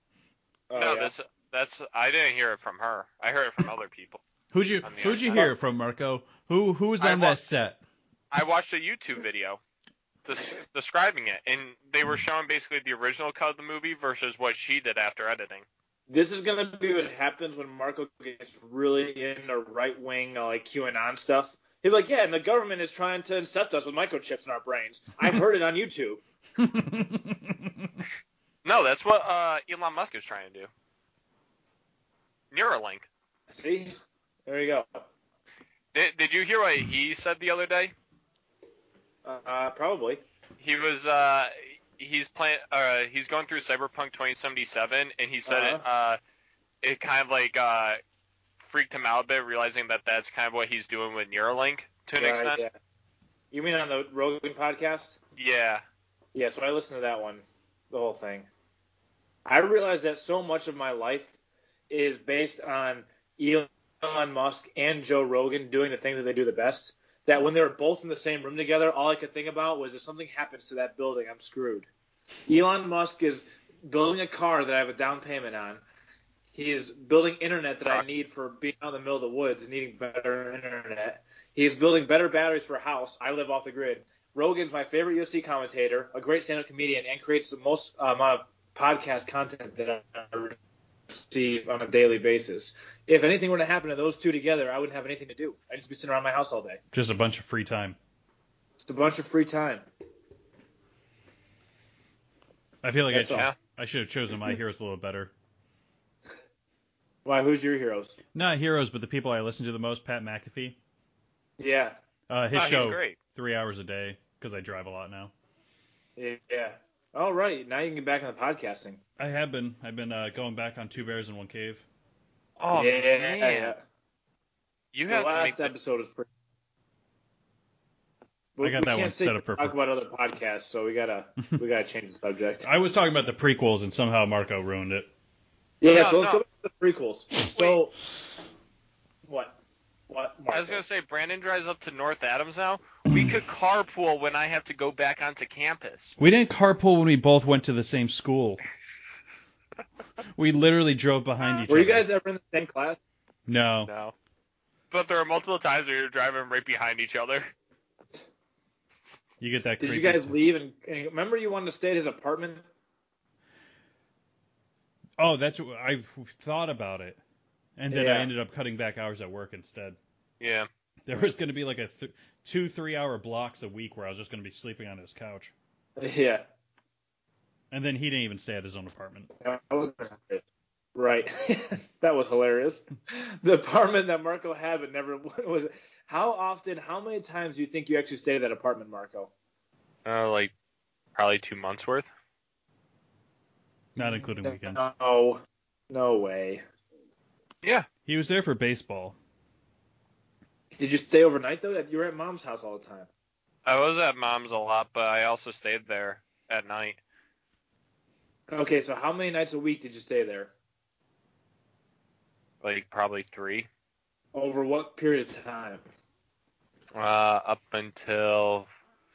Oh, no, yeah. that's that's I didn't hear it from her. I heard it from other people. Who'd you On the Who'd you outside. hear from, Marco? Who Who was I on wa- that set? I watched a YouTube video des- describing it, and they Hmm. were showing basically the original cut of the movie versus what she did after editing. this is gonna be what happens when Marco gets really into right wing like uh, QAnon stuff. He's like, yeah, and the government is trying to incept us with microchips in our brains. I heard it on YouTube. No, that's what uh, Elon Musk is trying to do. Neuralink. See? There you go. Did, did you hear what he said the other day? Uh, probably. He was uh, he's playing uh, he's going through Cyberpunk 2077, and he said it uh, it kind of like uh, freaked him out a bit, realizing that that's kind of what he's doing with Neuralink to an Right, extent. yeah. You mean on the Rogan podcast? Yeah. Yeah, so I listened to that one, the whole thing. I realized that so much of my life is based on Elon Musk and Joe Rogan doing the things that they do the best. That when they were both in the same room together, all I could think about was if something happens to that building, I'm screwed. Elon Musk is building a car that I have a down payment on. He's building internet that I need for being out in the middle of the woods and needing better internet. He's building better batteries for a house. I live off the grid. Rogan's my favorite UFC commentator, a great stand-up comedian, and creates the most uh, amount of podcast content that I receive on a daily basis. If anything were to happen to those two together, I wouldn't have anything to do. I'd just be sitting around my house all day. Just a bunch of free time. Just a bunch of free time. I feel like I, That's ch- all. I should have chosen my heroes a little better. Why? Who's your heroes? Not heroes, but the people I listen to the most. Pat McAfee. Yeah, Uh, his Ah, Oh, he's show great. three hours a day because I drive a lot now. yeah. All right, now you can get back on the podcasting. I have been. I've been uh, going back on Two Bears in One Cave. Oh yeah, man, you The have to make last the- episode is free. I got we that one can't sit set up for- and talk about other podcasts, so we gotta we gotta change the subject. I was talking about the prequels and somehow Marco ruined it. Yeah, No, so let's go no. back to the prequels. So, what? What? I was gonna say Brandon drives up to North Adams now. We could carpool when I have to go back onto campus. We didn't carpool when we both went to the same school. we literally drove behind each Were other. you guys ever in the same class? No. No. But there are multiple times where you're driving right behind each other. You get that. Did you creepy- guys leave and, and remember you wanted to stay at his apartment? Oh, that's. what- I thought about it, and then I Yeah. ended up cutting back hours at work instead. Yeah. There was going to be like a th- two, three hour blocks a week where I was just going to be sleeping on his couch, Yeah. and then he didn't even stay at his own apartment. That was- Right. that was hilarious. The apartment that Marco had but never was. How often? How many times do you think you actually stayed at that apartment, Marco? Uh, like probably two months worth. Mm-hmm. Not including weekends. No. No way. He was there for baseball. Did you stay overnight though? You were at mom's house all the time. I was at mom's a lot, but I also stayed there at night. Okay, so how many nights a week did you stay there? Like probably three. Over what period of time? Uh, up until